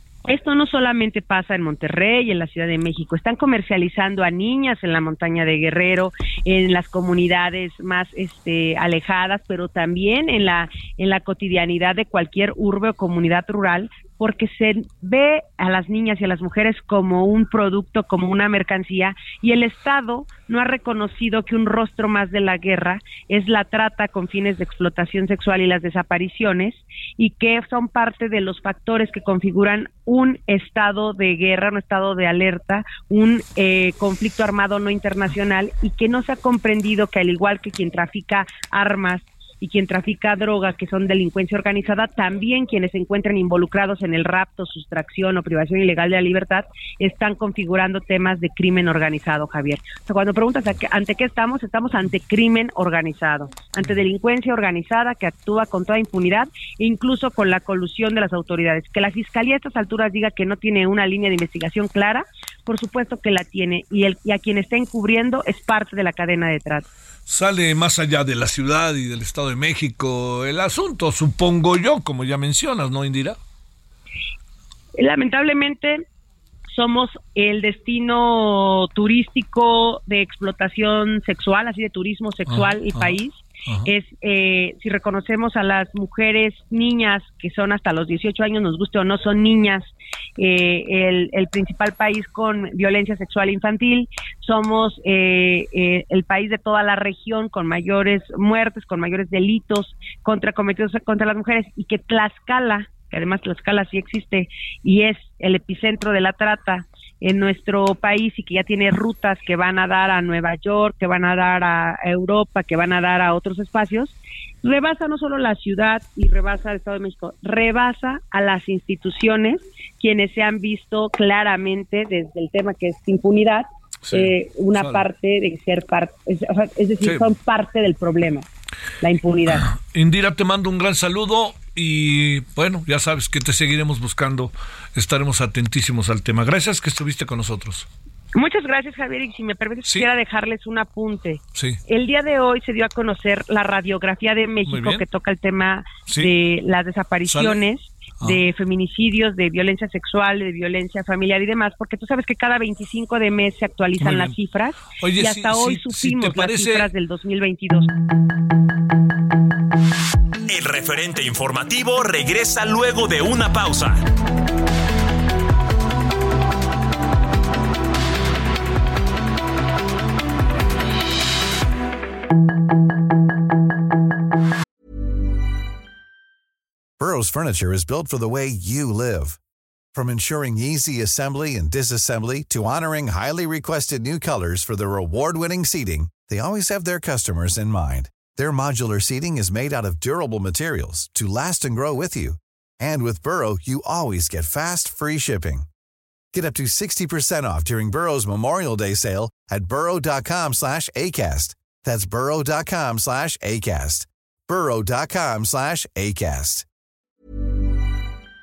esto no solamente pasa en Monterrey, en la Ciudad de México, están comercializando a niñas en la montaña de Guerrero, en las comunidades más este, alejadas, pero también en la, en la cotidianidad de cualquier urbe o comunidad rural, porque se ve a las niñas y a las mujeres como un producto, como una mercancía, y el Estado no ha reconocido que un rostro más de la guerra es la trata con fines de explotación sexual y las desapariciones, y que son parte de los factores que configuran un estado de guerra, un estado de alerta, un eh, conflicto armado no internacional, y que no se ha comprendido que al igual que quien trafica armas, y quien trafica droga, que son delincuencia organizada, también quienes se encuentran involucrados en el rapto, sustracción o privación ilegal de la libertad, están configurando temas de crimen organizado, Javier. O sea, cuando preguntas ante qué estamos, estamos ante crimen organizado, ante delincuencia organizada que actúa con toda impunidad e incluso con la colusión de las autoridades. Que la Fiscalía a estas alturas diga que no tiene una línea de investigación clara, por supuesto que la tiene, y, el, y a quien está encubriendo es parte de la cadena de trato. Sale más allá de la ciudad y del Estado de México el asunto, supongo yo, como ya mencionas, ¿no, Indira? Lamentablemente somos el destino turístico de explotación sexual, así de turismo sexual y país es eh, si reconocemos a las mujeres niñas que son hasta los 18 años, nos guste o no, son niñas, eh, el, el, principal país con violencia sexual infantil, somos eh, el país de toda la región con mayores muertes, con mayores delitos contra cometidos contra las mujeres y que Tlaxcala, que además Tlaxcala sí existe y es el epicentro de la trata, en nuestro país y que ya tiene rutas que van a dar a Nueva York, que van a dar a Europa, que van a dar a otros espacios, rebasa no solo la ciudad y rebasa el Estado de México, rebasa a las instituciones quienes se han visto claramente desde el tema que es impunidad, eh, una parte de ser parte, es, decir, son parte del problema, la impunidad. Indira, te mando un gran saludo y bueno, ya sabes que te seguiremos buscando, estaremos atentísimos al tema. Gracias que estuviste con nosotros. Muchas gracias, Javier. Y si me permites, quisiera dejarles un apunte. Sí. El día de hoy se dio a conocer la radiografía de México que toca el tema de las desapariciones. Ah. de feminicidios, de violencia sexual, de violencia familiar y demás, porque tú sabes que cada 25 de mes se actualizan las cifras y hasta hoy supimos las cifras del 2022. El referente informativo regresa luego de una pausa. Burroughs Furniture is built for the way you live. From ensuring easy assembly and disassembly to honoring highly requested new colors for their award-winning seating, they always have their customers in mind. Their modular seating is made out of durable materials to last and grow with you. And with Burrow, you always get fast, free shipping. Get up to 60% off during Burrow's Memorial Day sale at burrow.com slash ACAST. That's burrow.com slash ACAST. burrow.com slash ACAST.